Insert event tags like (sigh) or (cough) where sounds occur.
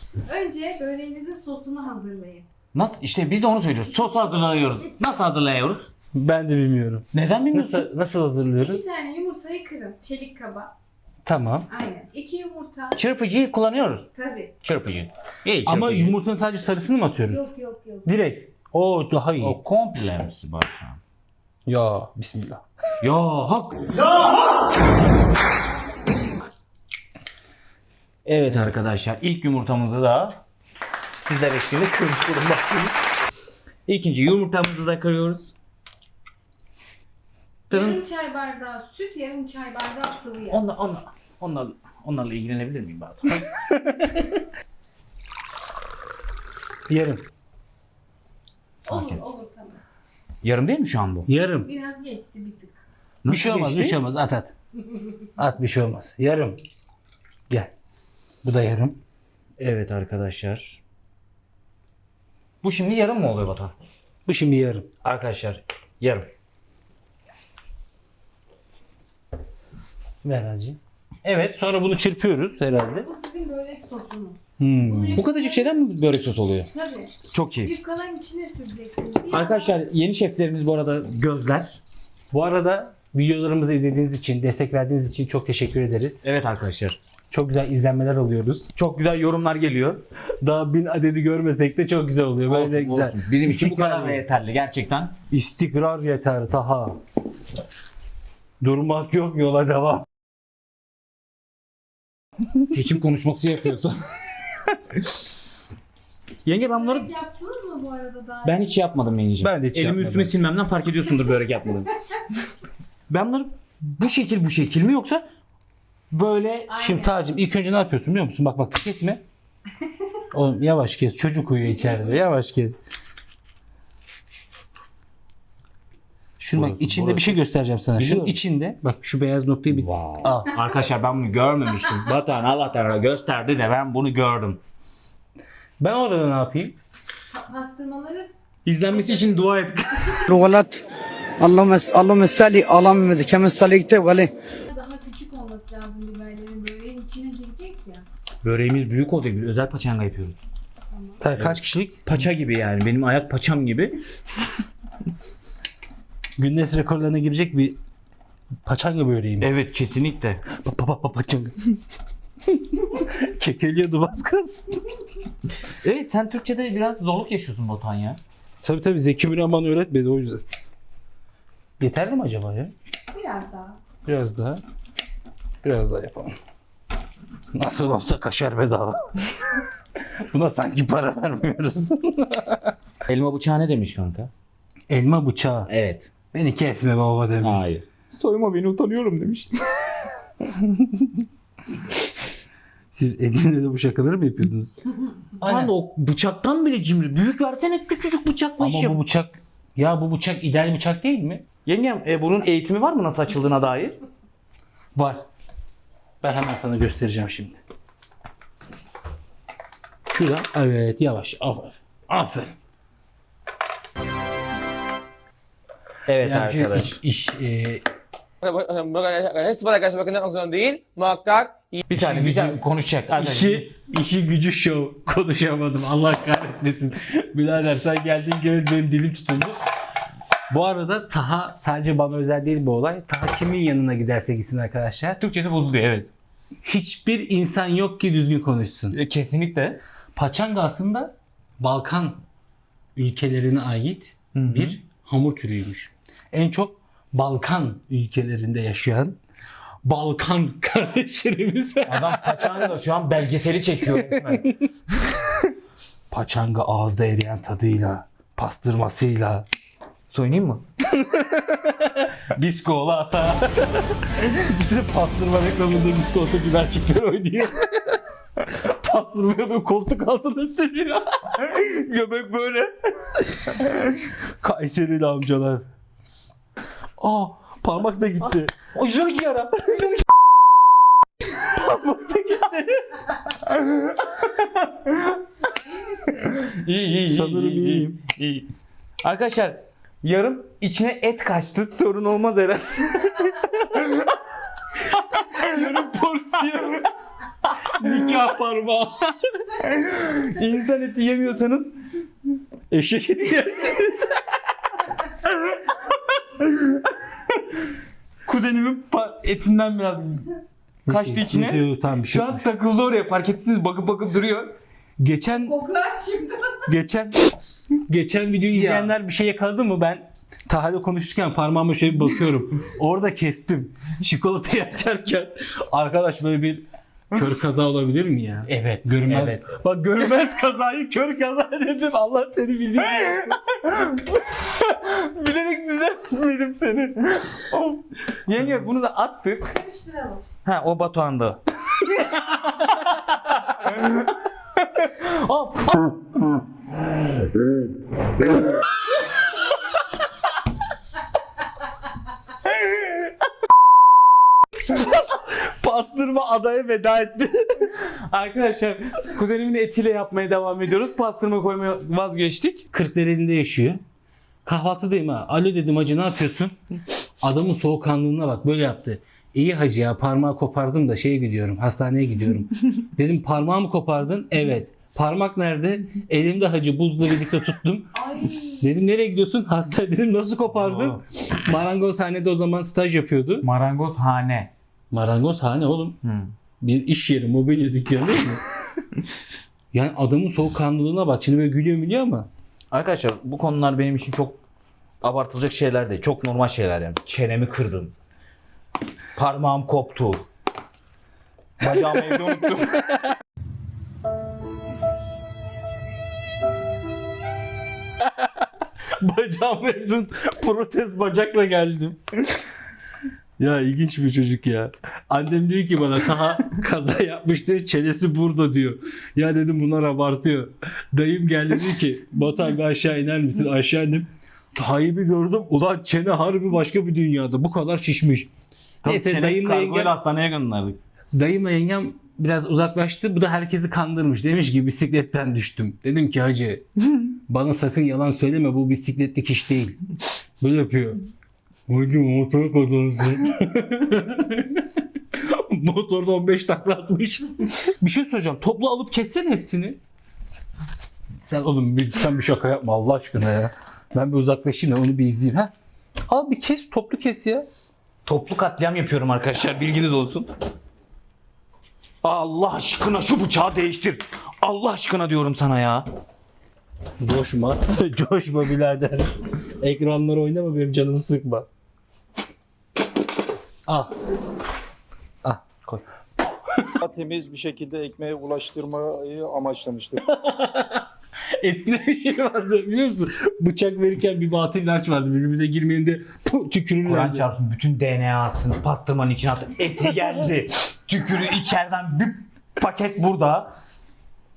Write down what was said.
Önce böreğinizin sosunu hazırlayın. Nasıl? İşte biz de onu söylüyoruz. Sos hazırlıyoruz. Nasıl hazırlıyoruz? Ben de bilmiyorum. Neden bilmiyorsun? Nasıl nasıl hazırlıyoruz? İki tane yumurtayı kırın. Çelik kaba. Tamam. Aynen. İki yumurta. Çırpıcıyı kullanıyoruz. Tabii. Çırpıcı. İyi Ama çırpıcı. yumurtanın sadece sarısını mı atıyoruz? Yok yok yok. Direkt. O daha iyi. O komple hepsi var şu an. Ya bismillah. Ya hak. Evet arkadaşlar ilk yumurtamızı da sizler eşliğinde kırmış bulunmaktayız. İkinci yumurtamızı da kırıyoruz. Yarım çay bardağı süt, yarım çay bardağı sıvı yağ. Onla, onla, onla, onlarla ilgilenebilir miyim Batu? (laughs) Yarım. Sakin. Olur olur tamam. Yarım değil mi şu an bu? Yarım. Biraz geçti bir tık. bir şey olmaz, bir şey olmaz. At at. (laughs) At bir şey olmaz. Yarım. Gel. Bu da yarım. Evet arkadaşlar. Bu şimdi yarım mı oluyor Batu? Bu şimdi yarım. Arkadaşlar yarım. Ver hacı. Evet sonra bunu çırpıyoruz herhalde. Bu sizin börek sosunuz. Hmm. Bu kadarcık şeyden mi börek sos oluyor? Tabii. Çok iyi. Yufkaların içine süreceksiniz. Bir Arkadaşlar yeni şeflerimiz bu arada Gözler. Bu arada videolarımızı izlediğiniz için, destek verdiğiniz için çok teşekkür ederiz. Evet arkadaşlar. Çok güzel izlenmeler alıyoruz. Çok güzel yorumlar geliyor. Daha bin adedi görmesek de çok güzel oluyor. Böyle Olsun, güzel. olsun. Bizim için bu kadar da yeterli gerçekten. İstikrar yeter Taha. Durmak yok yola devam. Seçim konuşması yapıyorsun. (laughs) (laughs) Yenge ben bunları Börek yaptınız mı bu arada daha? ben hiç yapmadım yengeciğim. Ben de hiç Elimi yapmadım. üstüme silmemden fark ediyorsundur börek yapmadım. (laughs) ben bunları bu şekil bu şekil mi yoksa böyle Aynen. Şimdi Tacım ilk önce ne yapıyorsun biliyor musun? Bak bak kesme. (laughs) Oğlum yavaş kes. Çocuk uyuyor içeride. Yavaş kes. Şunu bak içinde burası. bir şey göstereceğim sana. Şunun içinde bak şu beyaz noktayı bir Wow. al. Arkadaşlar ben bunu görmemiştim. (laughs) Batuhan Allah Teala gösterdi de ben bunu gördüm. Ben orada ne yapayım? Pa- Pastırmaları İzlenmesi için dua et. الولاة اللهم اللهم صل على محمد كما صليت على daha küçük olması lazım biberlerin böreğin içine girecek ya. Böreğimiz büyük olacak. Biz özel paçanga yapıyoruz. Tamam. Ta- Kaç kişilik? Paça gibi yani. Benim ayak paçam gibi. (laughs) Gündüz rekorlarına girecek bir paçanga böreği mi? Evet kesinlikle. Pa pa pa pa paçanga. (laughs) Kekeliyordu bas kız. Evet sen Türkçe'de biraz zorluk yaşıyorsun Batuhan ya. Tabii tabii Zeki Müren bana öğretmedi o yüzden. Yeterli mi acaba ya? Biraz daha. Biraz daha. Biraz daha yapalım. Nasıl olsa kaşar bedava. (laughs) Buna sanki para vermiyoruz. (laughs) Elma bıçağı ne demiş kanka? Elma bıçağı. Evet. Beni kesme baba demiş. Hayır. Soyma beni utanıyorum demiş. Siz Edirne'de bu şakaları mı yapıyordunuz? Aynen. o bıçaktan bile cimri. Büyük versene küçücük bıçakla iş Ama yap. bu bıçak ya bu bıçak ideal bıçak değil mi? Yengem e, bunun eğitimi var mı nasıl açıldığına dair? Var. Ben hemen sana göstereceğim şimdi. Şurada. Evet yavaş. Aferin. Aferin. Evet Yani arkadaş. iş, iş, e, arkadaşlar bakın yapmak zorunda değil. Muhakkak Bir saniye bir saniye konuşacak. Arkadaş. işi, işi gücü şov. Konuşamadım. Allah kahretmesin. Birader sen geldiğin gibi benim dilim tutuldu. Bu arada Taha sadece bana özel değil bu olay. Taha kimin yanına giderse gitsin arkadaşlar. Türkçesi bozuluyor evet. Hiçbir insan yok ki düzgün konuşsun. E, kesinlikle. Paçanga aslında Balkan ülkelerine ait bir hamur türüymüş. En çok Balkan ülkelerinde yaşayan Balkan (laughs) kardeşlerimiz Adam paçağıyla şu an belgeseli çekiyor resmen. (laughs) paçanga ağızda eriyen tadıyla, pastırmasıyla, Soyunayım mı? biskola ata. (laughs) Düşünsene pastırma reklamında biskolata bibercikler oynuyor. Pastırmaya da koltuk altında sürüyor. Göbek böyle. Kayserili amcalar. Aa parmak da gitti. O zırh yara. iyi iyi iyi. Sanırım iyi, iyiyim. iyi, iyi. Arkadaşlar yarım içine et kaçtı. Sorun olmaz herhalde. (laughs) Yarım porsiyon. Nikah parmağı. İnsan eti yemiyorsanız Eşek eti yerseniz. (laughs) kuzenimin pa- etinden biraz kaçtı içine. Neyse, Tamam bir şey Şu an takıldı oraya fark etsiniz bakıp bakıp duruyor. Geçen Koklar şimdi. geçen geçen videoyu izleyenler bir şey yakaladı mı ben Taha'yla konuşurken parmağıma şöyle bir bakıyorum. (laughs) Orada kestim. Çikolatayı açarken arkadaş böyle bir (laughs) kör kaza olabilir mi ya? Evet. Görünmez. Evet. Bak görünmez kazayı kör kaza (laughs) dedim. Allah seni bildiğin (laughs) Bilerek düzeltmedim seni. of. Yenge bunu da attık. Karıştıralım. Ha o Batuhan'da. Hop. Pastırma adaya veda etti. (laughs) Arkadaşlar kuzenimin etiyle yapmaya devam ediyoruz. Pastırma koymaya vazgeçtik. Kırklareli'nde yaşıyor. Kahvaltıdayım ha. Alo dedim hacı ne yapıyorsun? Adamın soğukkanlılığına bak böyle yaptı. İyi hacı ya parmağı kopardım da şeye gidiyorum hastaneye gidiyorum. (laughs) dedim parmağımı kopardın? Evet. Parmak nerede? Elimde hacı buzla birlikte tuttum. Ay. Dedim nereye gidiyorsun? Hasta dedim nasıl kopardın? Marangozhanede o zaman staj yapıyordu. Marangozhane. Marangozhane oğlum. Hmm. Bir iş yeri mobilya dükkanı değil mi? (laughs) yani adamın soğukkanlılığına bak. Şimdi böyle gülüyor gülüyor ama. Arkadaşlar bu konular benim için çok abartılacak şeyler değil. Çok normal şeyler yani. Çenemi kırdım. Parmağım koptu. Bacağımı evde unuttum. (laughs) Bacağım evden protez bacakla geldim. Ya ilginç bir çocuk ya. Annem diyor ki bana Taha kaza yapmıştı çenesi burada diyor. Ya dedim bunlar abartıyor. Dayım geldi dedi ki Batuhan bir aşağı iner misin? Aşağı indim. Taha'yı bir gördüm. Ulan çene harbi başka bir dünyada. Bu kadar şişmiş. Neyse dayımla yengem, hastaneye gönderdik. dayımla yengem biraz uzaklaştı. Bu da herkesi kandırmış. Demiş ki bisikletten düştüm. Dedim ki hacı (laughs) bana sakın yalan söyleme bu bisikletlik iş değil. Böyle yapıyor. Hacı motor kazandı. Motorda 15 takla atmış. bir şey soracağım. Toplu alıp kessene hepsini. Sen oğlum bir, sen bir şaka yapma Allah aşkına ya. Ben bir uzaklaşayım da onu bir izleyeyim. Ha? Al bir kes toplu kes ya. Toplu katliam yapıyorum arkadaşlar bilginiz olsun. Allah aşkına şu bıçağı değiştir. Allah aşkına diyorum sana ya. Coşma. (laughs) Coşma birader. Ekranları oynama benim canımı sıkma. Al. Al koy. temiz bir şekilde ekmeğe ulaştırmayı amaçlamıştır. (laughs) Eskiden bir şey vardı biliyor musun? Bıçak verirken bir batıl inanç vardı. Birbirimize girmeyin de Kur'an tükürürlerdi. çarpsın bütün DNA'sını pastırmanın içine attı. Eti geldi. Tükürü içeriden bir paket burada.